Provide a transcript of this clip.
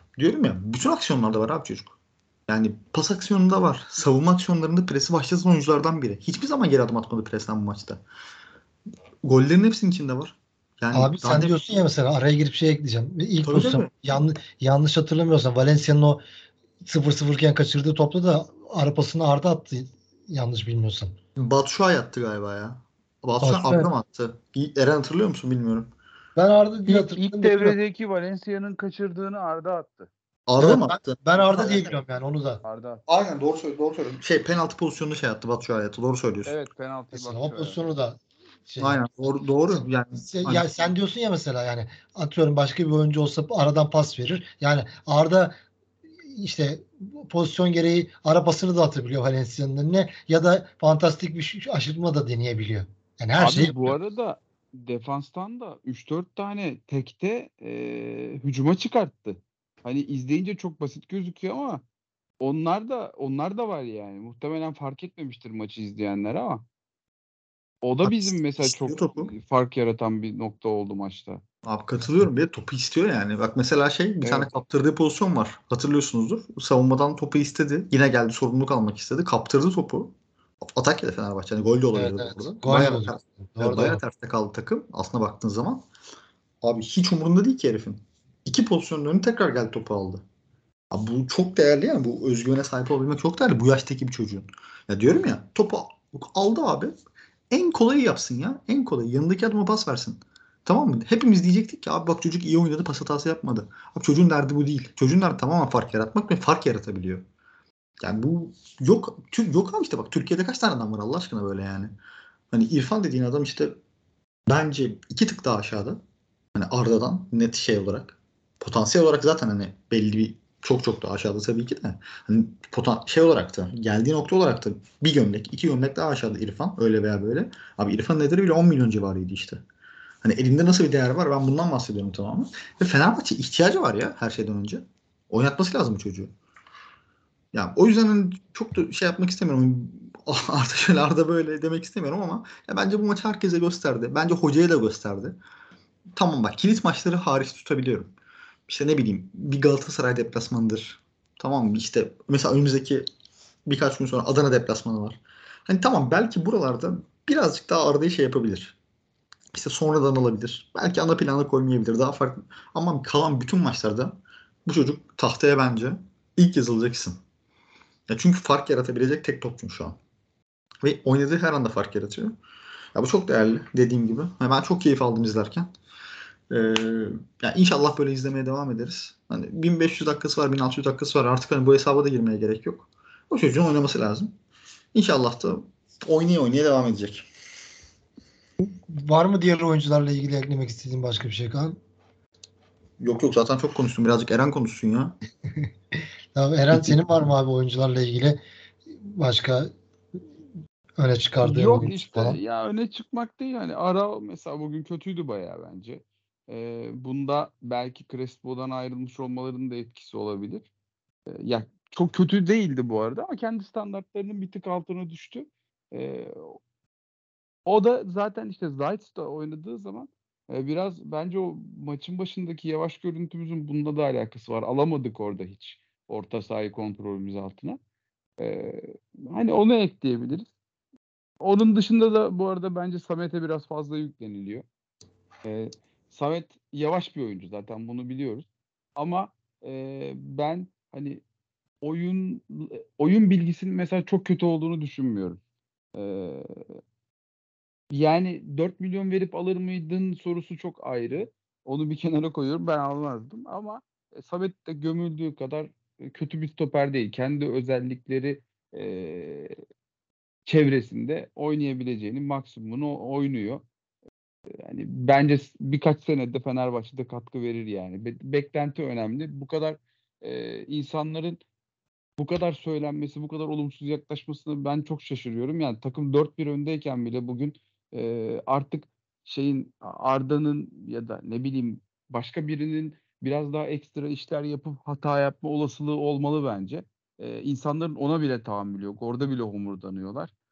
Diyorum ya bütün aksiyonlarda var abi çocuk. Yani pas aksiyonunda var. Savunma aksiyonlarında presi başlatan oyunculardan biri. Hiçbir zaman geri adım atmadı presten bu maçta. Gollerin hepsinin içinde var. Yani Abi sen ne- diyorsun ya mesela araya girip şey ekleyeceğim. İlk Tabii, pozisyon yanlış, yanlış hatırlamıyorsam Valencia'nın o 0-0 iken kaçırdığı topta da arapasını Arda attı yanlış bilmiyorsam. Batshuayi attı galiba ya. Arda mı attı? Eren hatırlıyor musun bilmiyorum. Ben Arda diye İlk, hatırladım. ilk devredeki Valencia'nın kaçırdığını Arda attı. Arda Evet, mı attı? Ben Arda diye biliyorum yani onu da. Arda. Aynen doğru söylüyorsun. Doğru söylüyorsun. Şey penaltı pozisyonunu şey attı Batshuayi attı. Doğru söylüyorsun. Evet penaltı Mesela bak o pozisyonu da şey, Aynen doğru doğru. Yani Sen, Aynen. ya sen diyorsun ya mesela yani atıyorum başka bir oyuncu olsa aradan pas verir. Yani Arda işte pozisyon gereği ara pasını da atabiliyor Valencia'nın önüne ya da fantastik bir aşırtma da deneyebiliyor. Yani her Abi şey bu arada defanstan da 3-4 tane tekte e, hücuma çıkarttı. Hani izleyince çok basit gözüküyor ama onlar da onlar da var yani. Muhtemelen fark etmemiştir maçı izleyenler ama o da bizim mesela çok topu. fark yaratan bir nokta oldu maçta. Abi katılıyorum. Bir de topu istiyor yani. Bak mesela şey bir Evet. tane kaptırdığı pozisyon var. Hatırlıyorsunuzdur. Savunmadan topu istedi. Yine geldi sorumluluk almak istedi. Kaptırdı topu. Atak yedi Fenerbahçe. Yani gol de olabilirdi Evet, evet. burada. Gol Bayağı, Doğru, evet, bayağı doğru. terste kaldı takım. Aslına baktığın zaman. Abi hiç umurunda değil ki herifin. İki pozisyonun önü tekrar geldi topu aldı. Abi bu çok değerli yani. Bu özgüvene sahip olabilmek çok değerli. Bu yaştaki bir çocuğun. Ya diyorum ya topu aldı abi. En kolayı yapsın ya. En kolayı. Yanındaki adama pas versin. Tamam mı? Hepimiz diyecektik ki abi bak çocuk iyi oynadı pas hatası yapmadı. Abi çocuğun derdi bu değil. Çocuğun derdi tamamen fark yaratmak ve fark yaratabiliyor. Yani bu yok yok abi işte bak Türkiye'de kaç tane adam var Allah aşkına böyle yani. Hani İrfan dediğin adam işte bence iki tık daha aşağıda. Hani Arda'dan net şey olarak. Potansiyel olarak zaten hani belli bir çok çok daha aşağıda tabii ki de. Hani potan şey olarak da geldiği nokta olarak da bir gömlek, iki gömlek daha aşağıda İrfan öyle veya böyle. Abi İrfan nedeni bile 10 milyon civarıydı işte. Hani elinde nasıl bir değer var ben bundan bahsediyorum tamamen. Ve Fenerbahçe ihtiyacı var ya her şeyden önce. Oynatması lazım çocuğu. Ya o yüzden hani çok da şey yapmak istemiyorum. Arda şöyle Arda böyle demek istemiyorum ama ya bence bu maçı herkese gösterdi. Bence hocaya da gösterdi. Tamam bak kilit maçları hariç tutabiliyorum. İşte ne bileyim bir Galatasaray deplasmanıdır. Tamam mı? İşte mesela önümüzdeki birkaç gün sonra Adana deplasmanı var. Hani tamam belki buralarda birazcık daha Arda'yı şey yapabilir. İşte sonradan alabilir. Belki ana plana koymayabilir. Daha farklı. Ama kalan bütün maçlarda bu çocuk tahtaya bence ilk yazılacak isim. Ya çünkü fark yaratabilecek tek topçu şu an. Ve oynadığı her anda fark yaratıyor. Ya bu çok değerli dediğim gibi. Ben çok keyif aldım izlerken. Ee, yani inşallah böyle izlemeye devam ederiz. Hani 1500 dakikası var, 1600 dakikası var. Artık hani bu hesaba da girmeye gerek yok. O çocuğun oynaması lazım. İnşallah da oynaya oynaya devam edecek. Var mı diğer oyuncularla ilgili eklemek istediğin başka bir şey Kaan? Yok yok zaten çok konuştum. Birazcık Eren konuşsun ya. Tamam, Eren senin var mı abi oyuncularla ilgili başka öne çıkardığın Yok işte falan? ya öne çıkmak değil hani ara mesela bugün kötüydü bayağı bence. Ee, bunda belki Crespo'dan ayrılmış olmalarının da etkisi olabilir. Ee, ya çok kötü değildi bu arada ama kendi standartlarının bir tık altına düştü. Ee, o da zaten işte Zayt'da oynadığı zaman e, biraz bence o maçın başındaki yavaş görüntümüzün bunda da alakası var. Alamadık orada hiç orta sahayı kontrolümüz altına. Ee, hani onu ekleyebiliriz. Onun dışında da bu arada bence Samet'e biraz fazla yükleniliyor. Ee, Samet yavaş bir oyuncu zaten bunu biliyoruz. Ama e, ben hani oyun oyun bilgisinin mesela çok kötü olduğunu düşünmüyorum. Ee, yani 4 milyon verip alır mıydın sorusu çok ayrı. Onu bir kenara koyuyorum. Ben almazdım ama e, Samet de gömüldüğü kadar e, kötü bir stoper değil. Kendi özellikleri e, çevresinde oynayabileceğinin maksimumunu oynuyor. Yani bence birkaç senede Fenerbahçe'de katkı verir yani. Be- beklenti önemli. Bu kadar e, insanların bu kadar söylenmesi, bu kadar olumsuz yaklaşmasını ben çok şaşırıyorum. Yani takım 4-1 öndeyken bile bugün e, artık şeyin Arda'nın ya da ne bileyim başka birinin biraz daha ekstra işler yapıp hata yapma olasılığı olmalı bence. E, insanların ona bile tahammülü yok. Orada bile homurdanıyorlar.